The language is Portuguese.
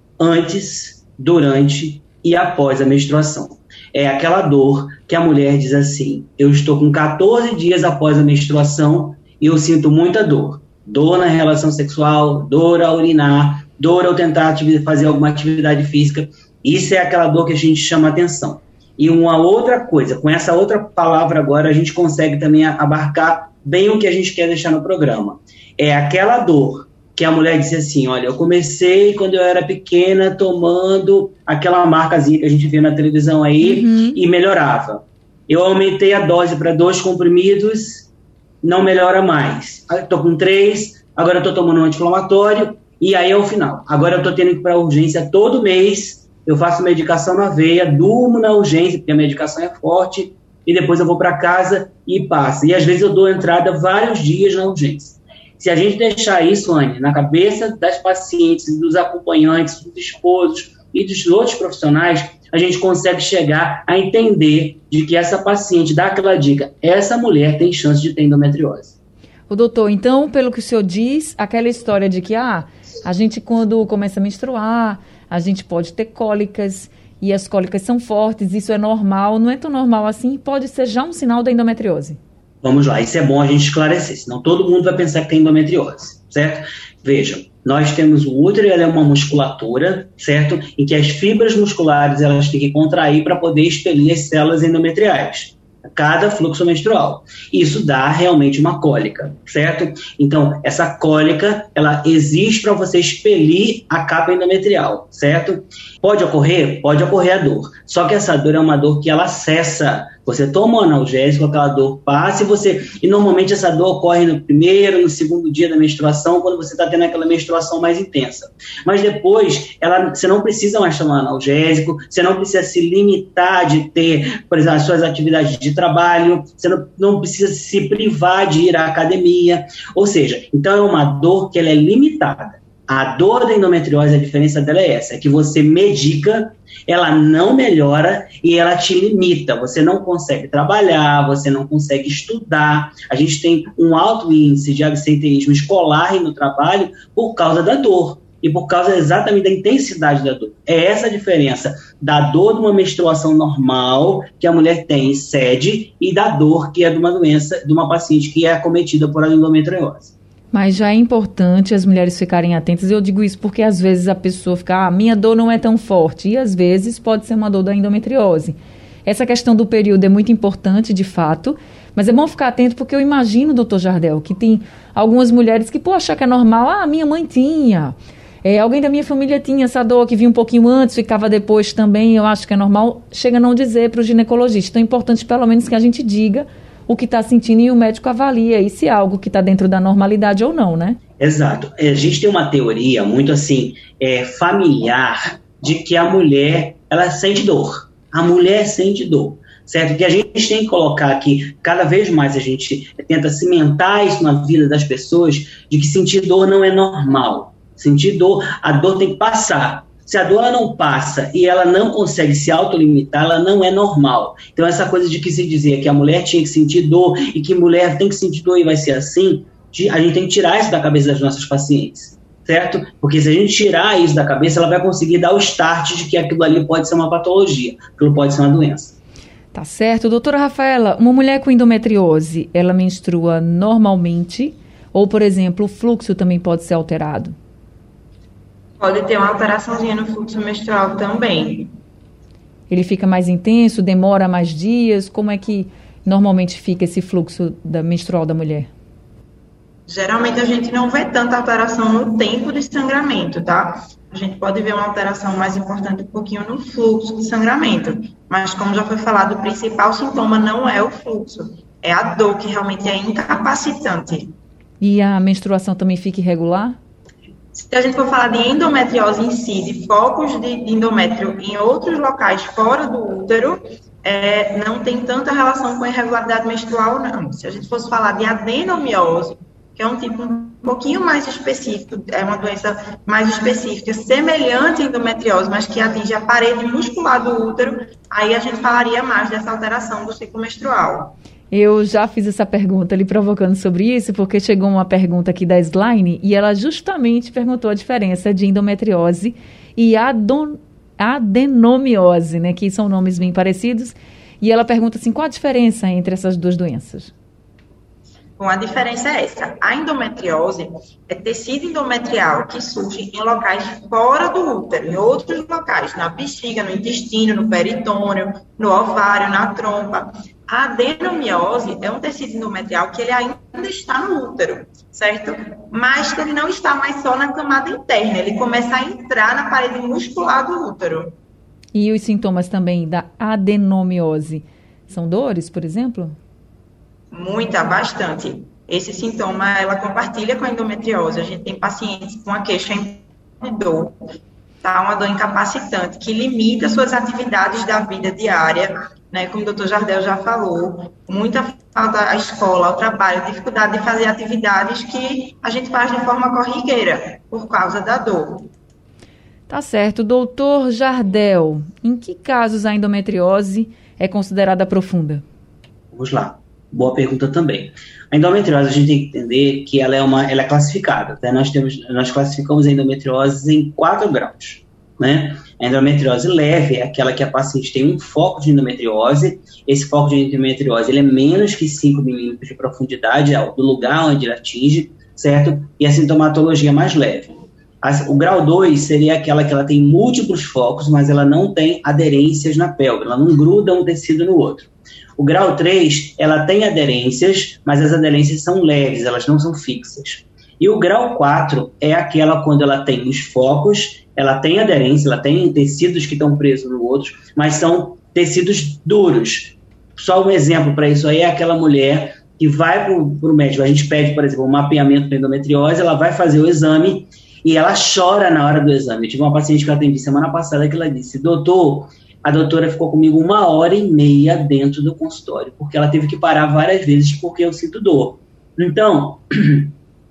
antes, durante e após a menstruação é aquela dor que a mulher diz assim: eu estou com 14 dias após a menstruação e eu sinto muita dor. Dor na relação sexual, dor ao urinar, dor ao tentar fazer alguma atividade física. Isso é aquela dor que a gente chama atenção. E uma outra coisa, com essa outra palavra agora, a gente consegue também abarcar bem o que a gente quer deixar no programa. É aquela dor que a mulher disse assim: Olha, eu comecei quando eu era pequena tomando aquela marcazinha que a gente vê na televisão aí uhum. e melhorava. Eu aumentei a dose para dois comprimidos, não melhora mais. Estou com três, agora estou tomando um anti-inflamatório e aí é o final. Agora eu estou tendo que ir para urgência todo mês. Eu faço medicação na veia, durmo na urgência, porque a medicação é forte, e depois eu vou para casa e passa. E às vezes eu dou entrada vários dias na urgência. Se a gente deixar isso, Anne, na cabeça das pacientes, dos acompanhantes, dos esposos e dos outros profissionais, a gente consegue chegar a entender de que essa paciente dá aquela dica, essa mulher tem chance de ter endometriose. O doutor, então, pelo que o senhor diz, aquela história de que ah, a gente quando começa a menstruar, a gente pode ter cólicas e as cólicas são fortes, isso é normal, não é tão normal assim, pode ser já um sinal da endometriose. Vamos lá, isso é bom a gente esclarecer, senão todo mundo vai pensar que tem endometriose, certo? Vejam, nós temos o útero, ele é uma musculatura, certo? Em que as fibras musculares elas têm que contrair para poder expelir as células endometriais cada fluxo menstrual. Isso dá realmente uma cólica, certo? Então, essa cólica, ela existe para você expelir a capa endometrial, certo? Pode ocorrer? Pode ocorrer a dor. Só que essa dor é uma dor que ela cessa você toma um analgésico, aquela dor passa e você. E normalmente essa dor ocorre no primeiro, no segundo dia da menstruação, quando você está tendo aquela menstruação mais intensa. Mas depois, ela, você não precisa mais tomar analgésico, você não precisa se limitar de ter, por exemplo, as suas atividades de trabalho, você não, não precisa se privar de ir à academia. Ou seja, então é uma dor que ela é limitada. A dor da endometriose, a diferença dela é essa, é que você medica, ela não melhora e ela te limita. Você não consegue trabalhar, você não consegue estudar. A gente tem um alto índice de absenteísmo escolar no trabalho por causa da dor e por causa exatamente da intensidade da dor. É essa a diferença da dor de uma menstruação normal que a mulher tem sede e da dor que é de uma doença de uma paciente que é acometida por endometriose. Mas já é importante as mulheres ficarem atentas. Eu digo isso porque às vezes a pessoa fica, ah, minha dor não é tão forte. E às vezes pode ser uma dor da endometriose. Essa questão do período é muito importante, de fato. Mas é bom ficar atento porque eu imagino, doutor Jardel, que tem algumas mulheres que, pô, achar que é normal. Ah, minha mãe tinha. É, alguém da minha família tinha essa dor que vinha um pouquinho antes, ficava depois também. Eu acho que é normal. Chega a não dizer para o ginecologista. Então é importante, pelo menos, que a gente diga o que está sentindo e o médico avalia e se é algo que está dentro da normalidade ou não, né? Exato. É, a gente tem uma teoria muito assim é, familiar de que a mulher ela sente dor. A mulher sente dor certo? Que a gente tem que colocar aqui, cada vez mais a gente tenta cimentar isso na vida das pessoas, de que sentir dor não é normal. Sentir dor, a dor tem que passar. Se a dor ela não passa e ela não consegue se autolimitar, ela não é normal. Então, essa coisa de que se dizia que a mulher tinha que sentir dor e que mulher tem que sentir dor e vai ser assim, a gente tem que tirar isso da cabeça das nossas pacientes, certo? Porque se a gente tirar isso da cabeça, ela vai conseguir dar o start de que aquilo ali pode ser uma patologia, aquilo pode ser uma doença. Tá certo. Doutora Rafaela, uma mulher com endometriose, ela menstrua normalmente? Ou, por exemplo, o fluxo também pode ser alterado? Pode ter uma alteraçãozinha no fluxo menstrual também. Ele fica mais intenso, demora mais dias? Como é que normalmente fica esse fluxo da menstrual da mulher? Geralmente a gente não vê tanta alteração no tempo de sangramento, tá? A gente pode ver uma alteração mais importante um pouquinho no fluxo de sangramento. Mas, como já foi falado, o principal sintoma não é o fluxo, é a dor que realmente é incapacitante. E a menstruação também fica irregular? Se a gente for falar de endometriose em si, de focos de endométrio em outros locais fora do útero, é, não tem tanta relação com a irregularidade menstrual, não. Se a gente fosse falar de adenomiose, que é um tipo um pouquinho mais específico, é uma doença mais específica, semelhante à endometriose, mas que atinge a parede muscular do útero, aí a gente falaria mais dessa alteração do ciclo menstrual. Eu já fiz essa pergunta ali provocando sobre isso, porque chegou uma pergunta aqui da Slime e ela justamente perguntou a diferença de endometriose e adon, adenomiose, né, que são nomes bem parecidos. E ela pergunta assim, qual a diferença entre essas duas doenças? Bom, a diferença é essa. A endometriose é tecido endometrial que surge em locais fora do útero, em outros locais, na bexiga, no intestino, no peritônio, no ovário, na trompa. A adenomiose é um tecido endometrial que ele ainda está no útero, certo? Mas que ele não está mais só na camada interna, ele começa a entrar na parede muscular do útero. E os sintomas também da adenomiose são dores, por exemplo? Muita, bastante. Esse sintoma ela compartilha com a endometriose. A gente tem pacientes com a queixa de dor, tá? Uma dor incapacitante que limita suas atividades da vida diária né, como o doutor Jardel já falou, muita falta à escola, ao trabalho, dificuldade de fazer atividades que a gente faz de forma corriqueira, por causa da dor. Tá certo. Doutor Jardel, em que casos a endometriose é considerada profunda? Vamos lá. Boa pergunta também. A endometriose a gente tem que entender que ela é uma, ela é classificada. Né? Nós temos, nós classificamos a endometriose em quatro graus, né? A endometriose leve é aquela que a paciente tem um foco de endometriose. Esse foco de endometriose ele é menos que 5 milímetros de profundidade do lugar onde ele atinge, certo? E a sintomatologia é mais leve. O grau 2 seria aquela que ela tem múltiplos focos, mas ela não tem aderências na pelve, ela não gruda um tecido no outro. O grau 3, ela tem aderências, mas as aderências são leves, elas não são fixas. E o grau 4 é aquela quando ela tem os focos, ela tem aderência, ela tem tecidos que estão presos no outro, mas são tecidos duros. Só um exemplo para isso aí é aquela mulher que vai para o médico, a gente pede, por exemplo, um mapeamento para endometriose, ela vai fazer o exame e ela chora na hora do exame. Eu tive uma paciente que eu atendi semana passada que ela disse, doutor, a doutora ficou comigo uma hora e meia dentro do consultório, porque ela teve que parar várias vezes porque eu sinto dor. Então,